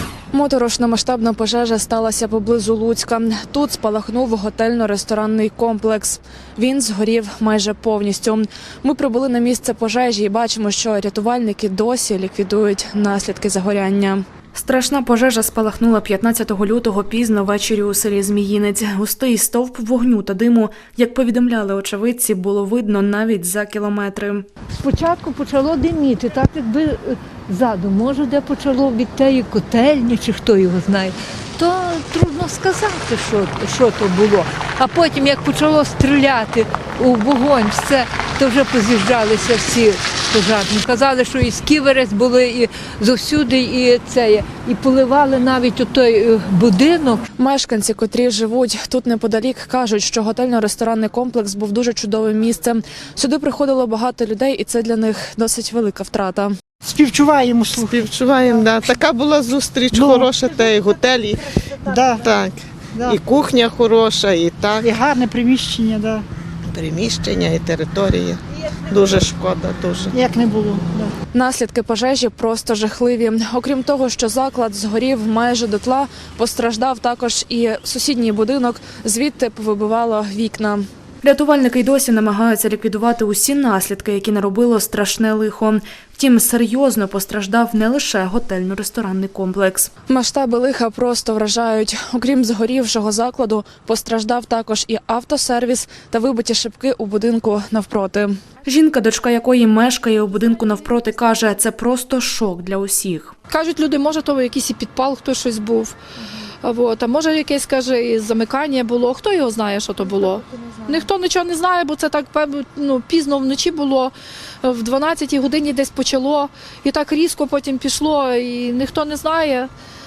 Моторошна масштабна пожежа сталася поблизу Луцька. Тут спалахнув готельно-ресторанний комплекс. Він згорів майже повністю. Ми прибули на місце пожежі і бачимо, що рятувальники досі ліквідують наслідки загоряння. Страшна пожежа спалахнула 15 лютого пізно ввечері у селі Зміїнець. Густий стовп вогню та диму, як повідомляли очевидці, було видно навіть за кілометри. Спочатку почало диміти, так якби ззаду, може, де почало від тієї котельні, чи хто його знає, то трудно сказати, що, що то було. А потім, як почало стріляти у вогонь, все, то вже поз'їжджалися всі пожарні. Казали, що і з були, і зовсюди, і це, і поливали навіть у той е, будинок. Мешканці, котрі живуть тут неподалік, кажуть, що готельно-ресторанний комплекс був дуже чудовим місцем. Сюди приходило багато людей, і це для них досить велика втрата. Співчуваємо. Співчуваємо, да. Така була зустріч Ну. хороша, та і готелі. Да, Так. да. І кухня хороша, і так, І гарне приміщення, да. приміщення, і територія. Дуже шкода, дуже. як не було. Да. Наслідки пожежі просто жахливі. Окрім того, що заклад згорів майже дотла, постраждав також і сусідній будинок, звідти повибивало вікна. Рятувальники й досі намагаються ліквідувати усі наслідки, які наробило страшне лихо. Втім, серйозно постраждав не лише готельно-ресторанний комплекс. Масштаби лиха просто вражають. Окрім згорівшого закладу, постраждав також і автосервіс та вибиті шибки у будинку навпроти. Жінка, дочка якої мешкає у будинку навпроти, каже, це просто шок для усіх. Кажуть люди, може, то якийсь і підпал, хто щось був. От, а може якесь каже, і замикання було. Хто його знає, що то було? Ніхто нічого не знає, бо це так ну, пізно вночі було, в 12-й годині десь почало, і так різко потім пішло, і ніхто не знає.